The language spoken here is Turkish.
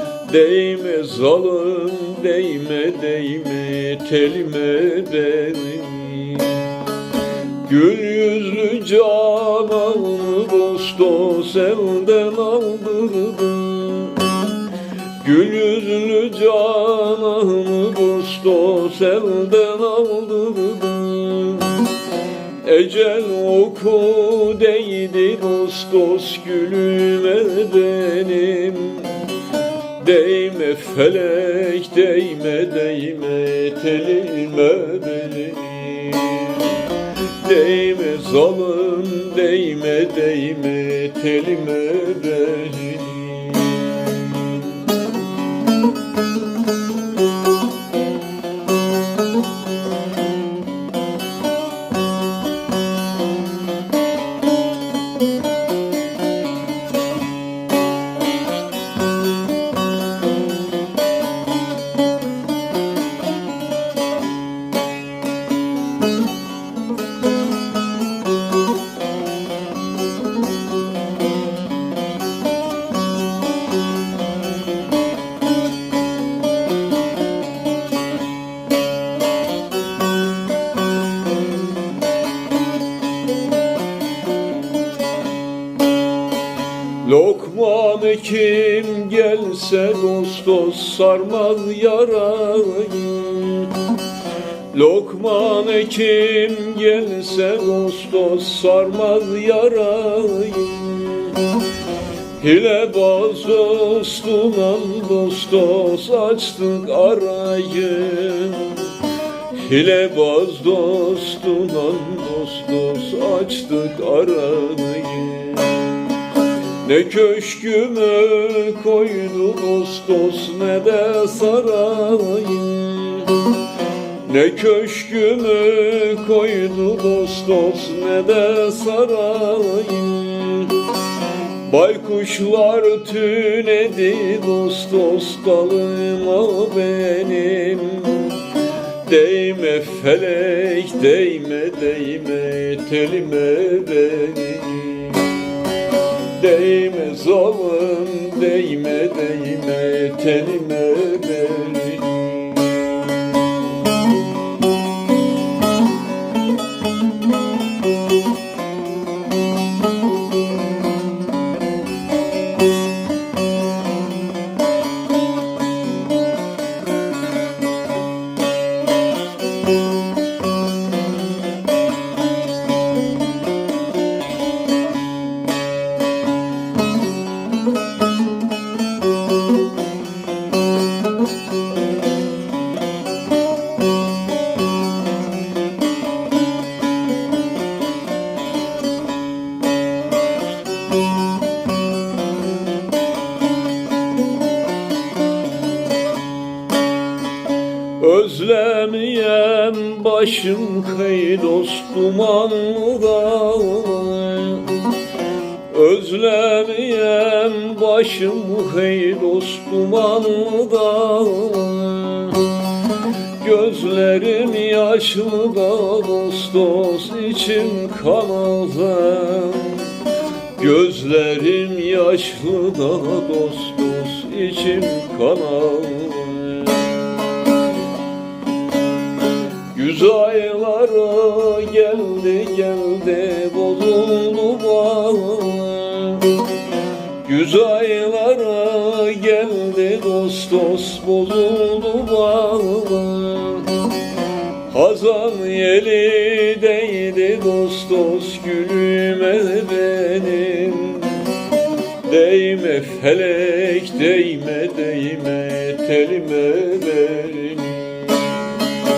Değme zalim değme değme telime benim. Gül yüzlü cananı dosto selden aldırdı. Gül yüzlü cananı dosto selden aldırdı. Ecel oku değdi dostos gülüme benim. Değme felek değme değme telime benim. Değme zalim değme değme telime benim kim gelse dost dost sarmaz yarayı. Lokman kim gelse dost dost sarmaz yarayı. Hilebaz dostuna dost dost açtık arayı. Hilebaz dostuna dost dost açtık arayı ne köşküme koydu dost ne de sarayı. Ne köşküme koydu dost dost ne de sarayı. Baykuşlar tünedi dost dost dalıma benim. Değme felek değme değme telime benim Zalim değme değme telime Özlemeyen başım kay dost dumanlıda Özlemeyen başım kay dost dumanlıda Gözlerim yaşlı da dost dost içim kanalı Gözlerim yaşlı da dost dost içim kanalı Güz ayları geldi geldi bozuldu bağ Güz ayları geldi dost dost bozuldu bağ Hazan yeli değdi dost dost gülüme benim. Değme felek değme değme telime benim